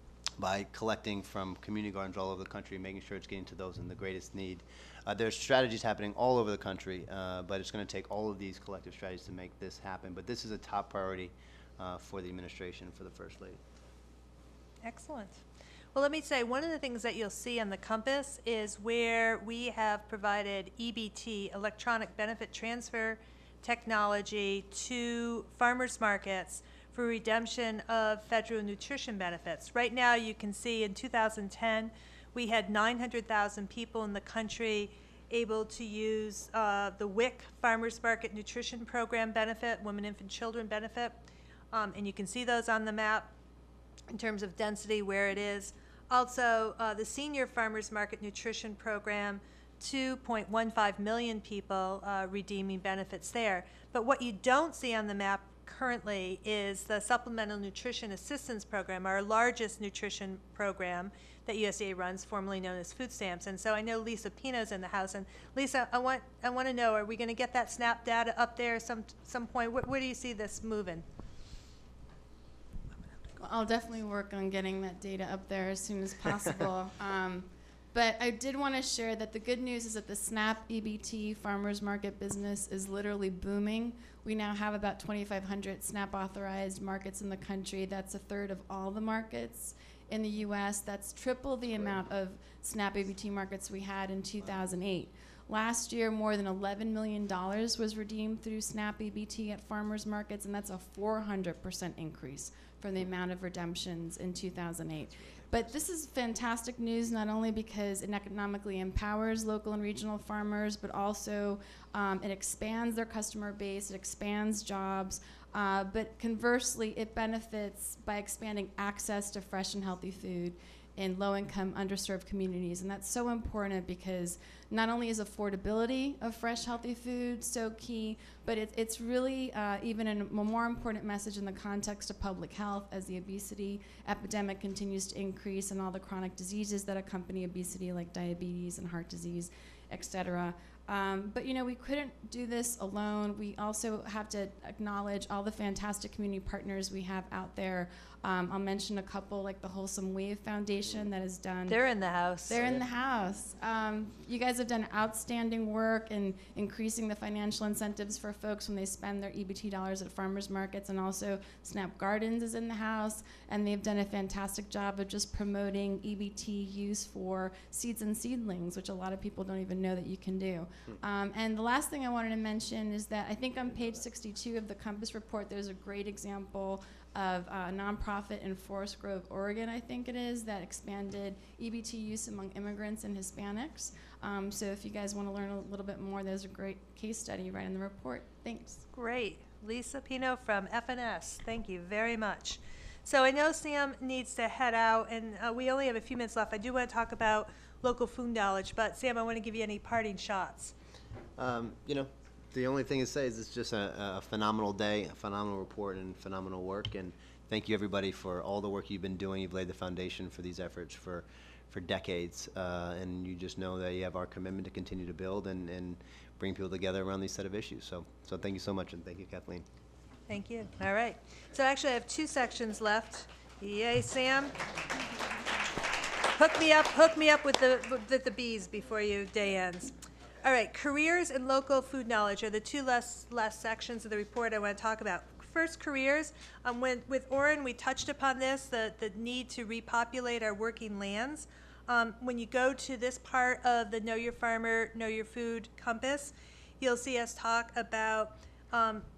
by collecting from community gardens all over the country, making sure it's getting to those in the greatest need. Uh, there's strategies happening all over the country, uh, but it's going to take all of these collective strategies to make this happen. But this is a top priority uh, for the administration, for the First Lady. Excellent. Well, let me say, one of the things that you'll see on the compass is where we have provided EBT, electronic benefit transfer technology, to farmers markets for redemption of federal nutrition benefits. Right now, you can see in 2010, we had 900,000 people in the country able to use uh, the WIC Farmers Market Nutrition Program benefit, Women, Infant, Children benefit. Um, and you can see those on the map. in terms of density, where it is. Also, uh, the Senior Farmers Market Nutrition Program, 2.15 million people uh, redeeming benefits there. But what you don't see on the map currently is the Supplemental Nutrition Assistance Program, our largest nutrition program that USDA runs, formerly known as food stamps. And so I know Lisa Pino's in the house. And Lisa, I want, I want to know, are we going to get that SNAP data up there some, some point? Where, where do you see this moving? I'll definitely work on getting that data up there as soon as possible. um, but I did want to share that the good news is that the SNAP EBT farmers market business is literally booming. We now have about 2,500 SNAP authorized markets in the country. That's a third of all the markets in the US. That's triple the amount of SNAP EBT markets we had in 2008. Last year, more than $11 million was redeemed through SNAP EBT at farmers markets, and that's a 400% increase from the amount of redemptions in 2008. But this is fantastic news, not only because it economically empowers local and regional farmers, but also um, it expands their customer base, it expands jobs. Uh, but conversely, it benefits by expanding access to fresh and healthy food in low income, underserved communities. And that's so important because not only is affordability of fresh, healthy food so key, but it, it's really uh, even a more important message in the context of public health as the obesity epidemic continues to increase and all the chronic diseases that accompany obesity, like diabetes and heart disease, et cetera. Um, but you know, we couldn't do this alone. We also have to acknowledge all the fantastic community partners we have out there. Um, I'll mention a couple, like the Wholesome Wave Foundation that has done. They're in the house. They're in the house. Um, you guys have done outstanding work in increasing the financial incentives for folks when they spend their EBT dollars at farmers markets, and also Snap Gardens is in the house, and they've done a fantastic job of just promoting EBT use for seeds and seedlings, which a lot of people don't even know that you can do. Um, and the last thing I wanted to mention is that I think on page 62 of the Compass report, there's a great example of a nonprofit in Forest Grove, Oregon, I think it is, that expanded EBT use among immigrants and Hispanics. Um, so if you guys want to learn a little bit more, there's a great case study right in the report. Thanks. Great. Lisa Pino from FNS. Thank you very much. So I know Sam needs to head out, and uh, we only have a few minutes left. I do want to talk about local food knowledge, but Sam, I want to give you any parting shots. Um, you know, the only thing to say is it's just a, a phenomenal day, a phenomenal report, and phenomenal work. And thank you everybody for all the work you've been doing. You've laid the foundation for these efforts for for decades, uh, and you just know that you have our commitment to continue to build and, and bring people together around these set of issues. So, so thank you so much, and thank you, Kathleen. Thank you. All right. So actually, I have two sections left. Yay, Sam. Hook me up, hook me up with the, with the bees before your day ends. All right, careers and local food knowledge are the two last, sections of the report I want to talk about. First, careers. Um, when, with Orrin, we touched upon this, the, the need to repopulate our working lands. Um, when you go to this part of the Know Your Farmer, Know Your Food compass, you'll see us talk about um,